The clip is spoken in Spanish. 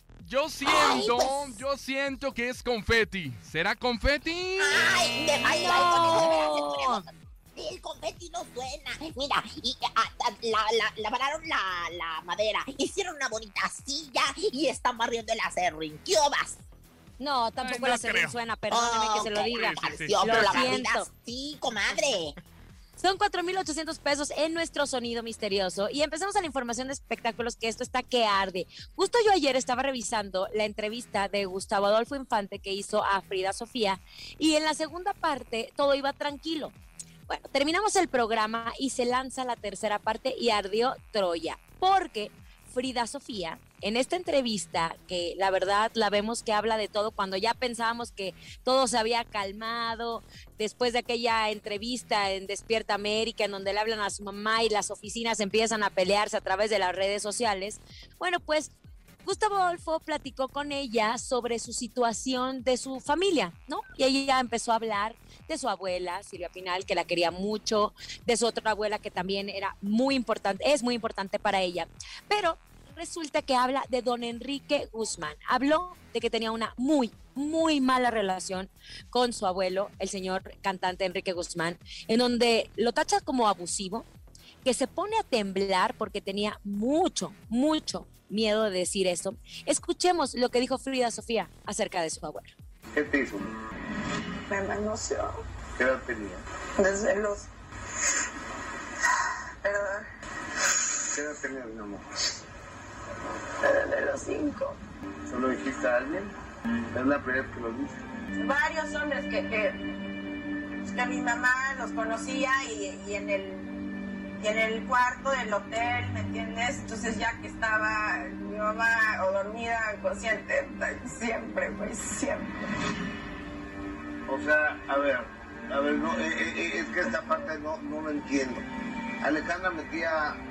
Yo siento, yo siento que es confeti. ¿Será confeti? Ay, de ay, ay, conejo, de veras, el. El confeti no suena. Mira, y, ah, ah, la, la, lavararon la, la madera, hicieron una bonita silla y están barriendo el acerrín. ¿Qué obas? No, tampoco Ay, no creo. suena, perdóneme que se lo diga. qué Sí, sí. canción, Lo pero la siento. barrida sí, comadre. Son 4,800 pesos en nuestro sonido misterioso. Y empezamos a la información de espectáculos, que esto está que arde. Justo yo ayer estaba revisando la entrevista de Gustavo Adolfo Infante que hizo a Frida Sofía. Y en la segunda parte todo iba tranquilo. Bueno, terminamos el programa y se lanza la tercera parte y ardió Troya. Porque Frida Sofía, en esta entrevista, que la verdad la vemos que habla de todo, cuando ya pensábamos que todo se había calmado, después de aquella entrevista en Despierta América, en donde le hablan a su mamá y las oficinas empiezan a pelearse a través de las redes sociales, bueno, pues Gustavo Adolfo platicó con ella sobre su situación de su familia, ¿no? Y ella empezó a hablar de su abuela, Silvia Pinal, que la quería mucho, de su otra abuela que también era muy importante, es muy importante para ella. Pero resulta que habla de don Enrique Guzmán. Habló de que tenía una muy, muy mala relación con su abuelo, el señor cantante Enrique Guzmán, en donde lo tacha como abusivo, que se pone a temblar porque tenía mucho, mucho miedo de decir eso. Escuchemos lo que dijo Frida Sofía acerca de su abuelo. ¿Qué te hizo? Me manoseó. ¿Qué edad tenía? Desde los... Perdón. ¿Qué edad tenía mi amor? Desde los cinco. ¿Solo dijiste a alguien? Es la primera vez que lo viste. Varios hombres que, que, que mi mamá los conocía y, y en el y en el cuarto del hotel, ¿me entiendes? Entonces ya que estaba mi mamá o dormida, consciente, siempre, pues siempre. O sea, a ver, a ver, no, eh, eh, es que esta parte no, no lo entiendo. Alejandra metía